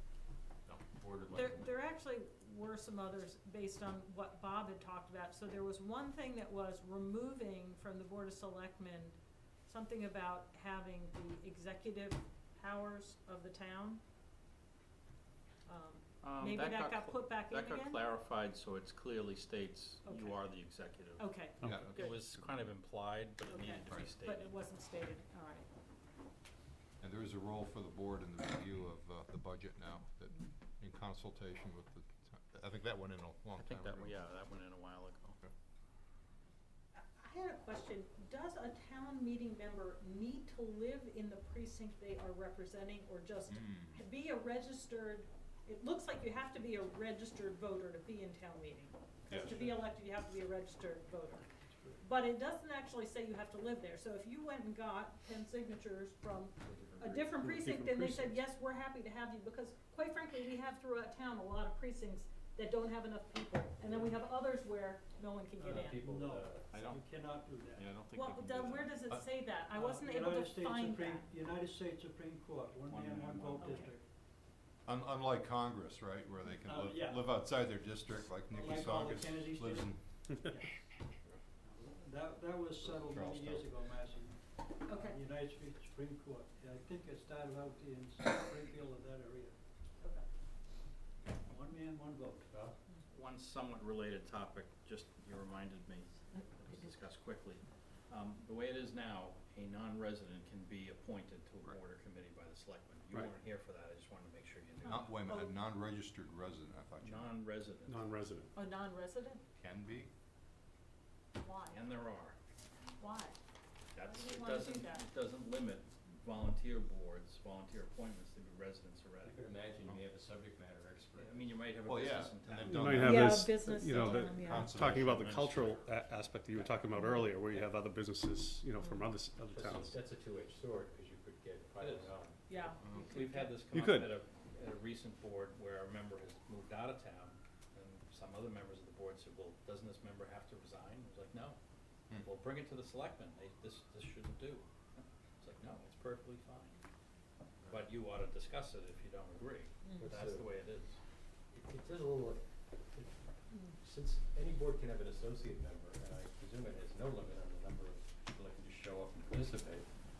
no, board would There, like? to make? there actually were some others based on what Bob had talked about. So there was one thing that was removing from the Board of Selectmen, something about having the executive powers of the town. Um, Um, Maybe that that got cl- put back in That again? got clarified, so it clearly states Okay. you are the executive. Okay, Yeah, Good. It was kind of implied, but it Okay. needed to be Right. stated. but it wasn't stated, all right. And there is a role for the board in the review of, uh, the budget now, that, in consultation with the, t- I think that went in a I long time think ago. that, yeah, that went in a while ago. I had a question. Does a town meeting member need to live in the precinct they are representing or just Mm. be a registered, it looks like you have to be a registered voter to be in town meeting. 'Cause to be elected, you have to be a registered voter. But it doesn't actually say you have to live there. So if you went and got ten signatures from a different precinct, then they said, yes, we're happy to have you, because quite frankly, we have throughout town a lot of precincts that don't have enough people. And then we have others where no one can get in. People, No. uh, I You don't- cannot do that. Yeah, I don't think Well, we can do then that. where does it Uh, say that? I Uh, wasn't able to United States find that. Supreme- United States Supreme Court, one One man, man, one one vote vote. district. Un- unlike Congress, right, where they can Uh, yeah. live, live outside their district, like Nikki Like all the Saugus Kennedys lives did. in That, that was settled many years Charleston. ago, Massey, Okay, the United States Supreme Court. I think it started out in Springfield or that area. okay. One man, one vote. One somewhat related topic, just you reminded me, let's discuss quickly. Um, the way it is now, a non-resident can be appointed to a board or committee by the selectmen. You Right. weren't here for that, I just wanted to make sure you knew. Not, wait a minute, a Oh. non-registered resident, I thought you meant. Non-resident, Non-resident. A non-resident? can be. Why? and there are. Why? That's, Why do you it wanna do doesn't, that? it doesn't limit volunteer boards, volunteer appointments to be residents I already. could imagine you may have a subject matter expert. I mean, you might have a Well, yeah, business in and town. they've You done might have that. Yeah, this, business you know, the, sometime, yeah. talking Conservation about the administrator. cultural a- aspect that you were talking about earlier, where you have other businesses, you know, from other, s- other That's towns. a- That's a two-edged sword, because you could get private is. realm. Mm. Yeah, Uh-huh. We've had this You come could. up at a, at a recent board where a member has moved out of town, and some other members of the board said, well, doesn't this member have to resign? It was like, no. Hmm. Well, bring it to the selectmen, they, this, this shouldn't do. It's like, no, it's perfectly fine. But you ought to discuss it if you don't agree, Mm. but What's that's the- the way it is. It it does a little, it- Mm. since any board can have an associate member, and I presume it has no limit on the number of people that can just show up and participate,